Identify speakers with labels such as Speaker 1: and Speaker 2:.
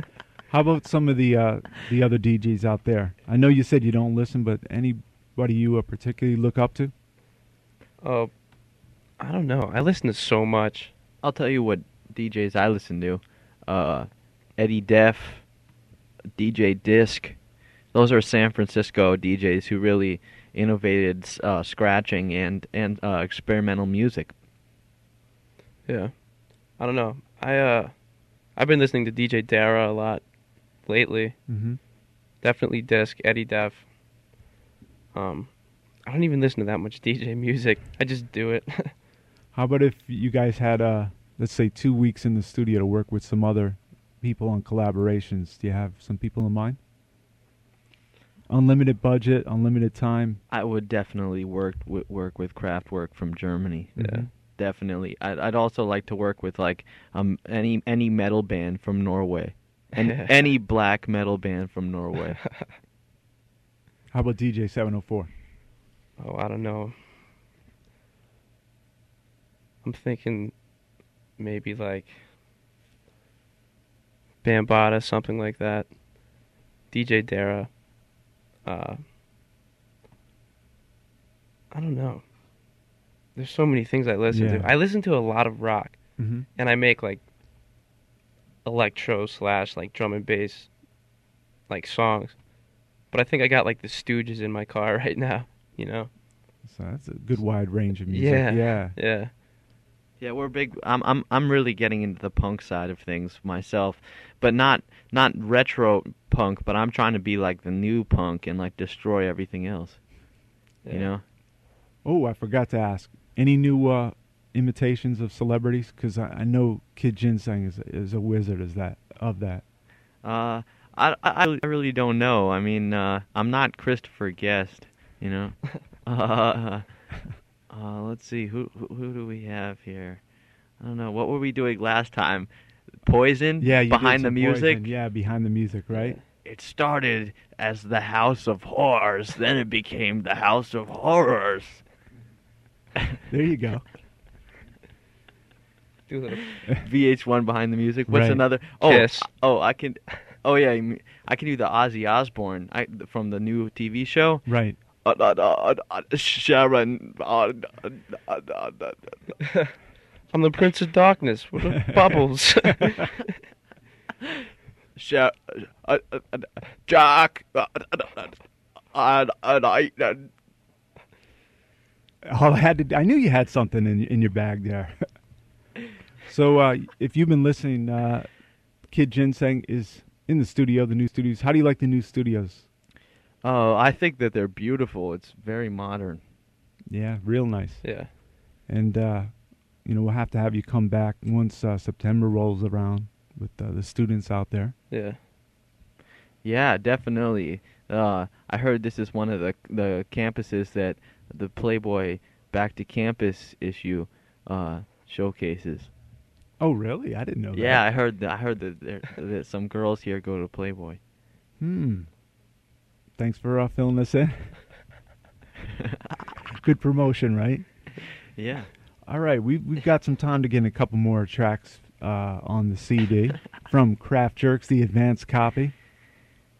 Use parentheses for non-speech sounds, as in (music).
Speaker 1: How about some of the uh, the other DJs out there? I know you said you don't listen, but anybody you uh, particularly look up to?
Speaker 2: Oh, I don't know. I listen to so much.
Speaker 3: I'll tell you what DJs I listen to: uh, Eddie Def, DJ Disc. Those are San Francisco DJs who really innovated uh, scratching and and uh, experimental music.
Speaker 2: Yeah. I don't know. I uh, I've been listening to DJ Dara a lot lately.
Speaker 1: Mm-hmm.
Speaker 2: Definitely Disc, Eddie Def. Um, I don't even listen to that much DJ music. I just do it. (laughs)
Speaker 1: How about if you guys had, uh, let's say, two weeks in the studio to work with some other people on collaborations? Do you have some people in mind? Unlimited budget, unlimited time.
Speaker 3: I would definitely work with, work with Kraftwerk from Germany.
Speaker 1: Mhm.
Speaker 3: Definitely. I'd, I'd also like to work with like um any any metal band from Norway, and any black metal band from Norway.
Speaker 1: How about DJ 704?
Speaker 2: Oh, I don't know. I'm thinking maybe like Bambata, something like that. DJ Dara. Uh, I don't know. There's so many things I listen
Speaker 1: Yeah.
Speaker 2: to. I listen to a lot of rock,
Speaker 1: Mm-hmm.
Speaker 2: and I make like electro slash like drum and bass like songs. But I think I got like the Stooges in my car (laughs) right now. You know?
Speaker 1: So that's a good wide range of music.
Speaker 2: Yeah.
Speaker 1: yeah.
Speaker 2: Yeah.
Speaker 3: Yeah, we're big. I'm I'm I'm really getting into the punk side of things myself, but not not retro punk. But I'm trying to be like the new punk and like destroy everything else.
Speaker 2: Yeah.
Speaker 3: You know,
Speaker 1: Oh, I forgot to ask. Any new uh, imitations of celebrities? Because I, I know Kid Ginseng is is a wizard. Is that of that?
Speaker 3: uh, I, I I really don't know. I mean, uh, I'm not Christopher Guest. You
Speaker 1: (laughs)
Speaker 3: know, uh, uh, let's see who who who do we have here? I don't know. What were we doing last time? Poison.
Speaker 1: Yeah, you did
Speaker 3: behind the
Speaker 1: some
Speaker 3: music.
Speaker 1: Poison. Yeah, behind the music, right?
Speaker 3: It started as the House of Horrors, then it became the House of
Speaker 1: (laughs)
Speaker 3: Horrors.
Speaker 1: There you go.
Speaker 2: Do a little
Speaker 3: VH1 behind the music. What's
Speaker 1: Right.
Speaker 3: another? Oh,
Speaker 2: Kiss.
Speaker 3: oh, I can. Oh yeah, I mean, I can do the Ozzy Osbourne I, from the new TV show.
Speaker 1: Right.
Speaker 3: Uh, uh, uh, uh, uh, Sharon. uh, uh, uh, uh, uh,
Speaker 2: I'm the Prince of Darkness. What (laughs) are bubbles?
Speaker 3: Sha- uh, uh, uh, Jack. uh, uh, uh, uh, uh, uh, uh, uh,
Speaker 1: All I had to. I knew you had something in in your bag there. (laughs) so, uh, if you've been listening, uh, Kid Ginseng is in the studio. The new studios. How do you like the new studios?
Speaker 3: Oh, I think that they're beautiful. It's very modern.
Speaker 1: Yeah, real nice.
Speaker 2: yeah.
Speaker 1: and uh, you know we'll have to have you come back once uh, September rolls around with uh, the students out there.
Speaker 2: Yeah.
Speaker 3: Yeah, definitely. Uh, I heard this is one of the the campuses that the Playboy Back to Campus issue uh, showcases.
Speaker 1: Oh, really? I didn't know
Speaker 3: Yeah, I heard that. I heard that, there, that some girls here go to Playboy. (laughs)
Speaker 1: Hmm. Thanks for uh, filling us
Speaker 3: (laughs)
Speaker 1: in. Good promotion, right?
Speaker 3: Yeah.
Speaker 1: All right, we've we've got some time to get in a couple more tracks uh, on the CD from Craft Jerks, the advanced copy.